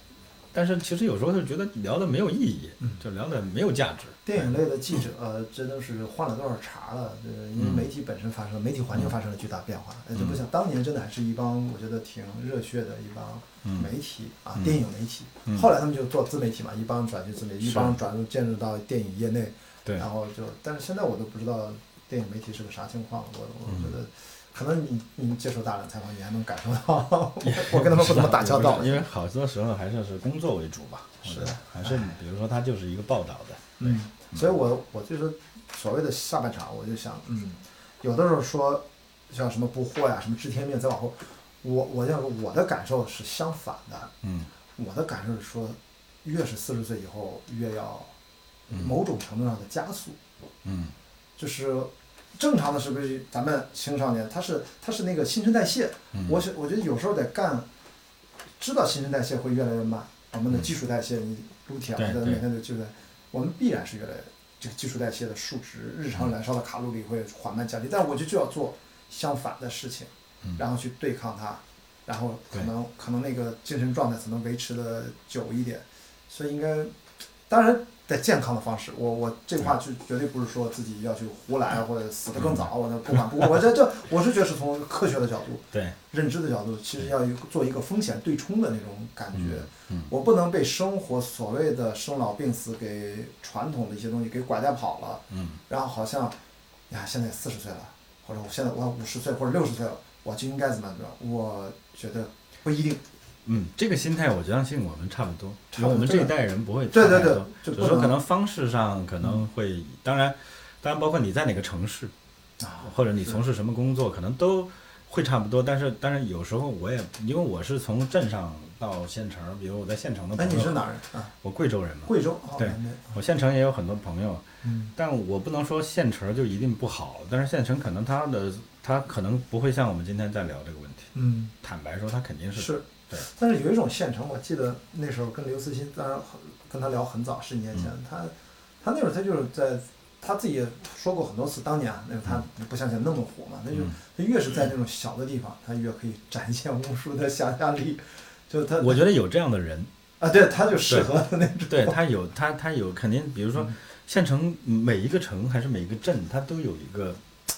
但是其实有时候就觉得聊的没有意义，就聊的没有价值，电影类的记者，呃，这都是换了多少茬了？呃，因为嗯媒体本身发生了，媒体环境发生了巨大变化。呃，就不嗯像当年，真的还是一帮我觉得挺热血的一帮嗯媒体啊，嗯电影媒体。嗯后来他们就做自媒体嘛，一帮转去自媒体，一是帮转入进入到电影业内，对，然后就，但是现在我都不知道电影媒体是个啥情况。我嗯我觉得，可能你你接受大量采访，你还能感受 到， 我跟他们不怎么打交道不。是因为好多时候还是是工作为主吧，我觉得是还是比如说他就是一个报道的，嗯，所以我我就说，所谓的下半场，我就想，嗯，有的时候说像什么不惑呀、什么知天命，再往后，我我要说我的感受是相反的，嗯我的感受是说，越是四十岁以后，越要某种程度上的加速，嗯就是正常的是不是咱们青少年他是他是那个新陈代谢，嗯我是我觉得有时候得干，知道新陈代谢会越来越慢，我们的基础代谢，你撸铁啊，嗯对咱对每天就就在，我们必然是越来越这个基础代谢的数值，日嗯常燃烧的卡路里会缓慢降低，但我就就要做相反的事情，然后去对抗它，然后可嗯对能可能那个精神状态才能维持的久一点，所以应该，当然。在健康的方式，我我这话就绝对不是说自己要去胡来嗯或者死得更早，我就不管不顾。我这这我是觉得是从科学的角度，对，认知的角度，其实要有做一个风险对冲的那种感觉。嗯我不能被生活所谓的生老病死给传统的一些东西给拐带跑了，嗯然后好像，呀，现在四十岁了，或者我现在我五十岁或者六十岁了，我就应该怎么怎么样？我觉得不一定。嗯，这个心态我相信我们差不多，因差为不多我们这一代人不会差对太对对多，，就只不是说可能能嗯方式上可能会，当然当然包括你在哪个城市，啊，或者你从事什么工作，可能都会差不多。但是但是有时候我也因为我是从镇上到县城，比如我在县城的哎，朋你是友，哪儿人啊？我贵州人嘛，贵州哦，对嗯南边我县城也有很多朋友，嗯但我不能说县城就一定不好，但是县城可能它的它可能不会像我们今天在聊这个问题。嗯。坦白说，它肯定是是对，但是有一种县城，我记得那时候跟刘慈欣，当然很跟他聊很早，十几年嗯前，他他那会儿他就是在他自己也说过很多次，当年啊那时候他不像现在那么火嘛，他嗯就他越是在那种小的地方，他越可以展现无数的想象 力，就是他我觉得有这样的人，啊，对，他就适合那种嗯对他有他他有肯定，比如说县城每一个城还是每一个镇，它都有一个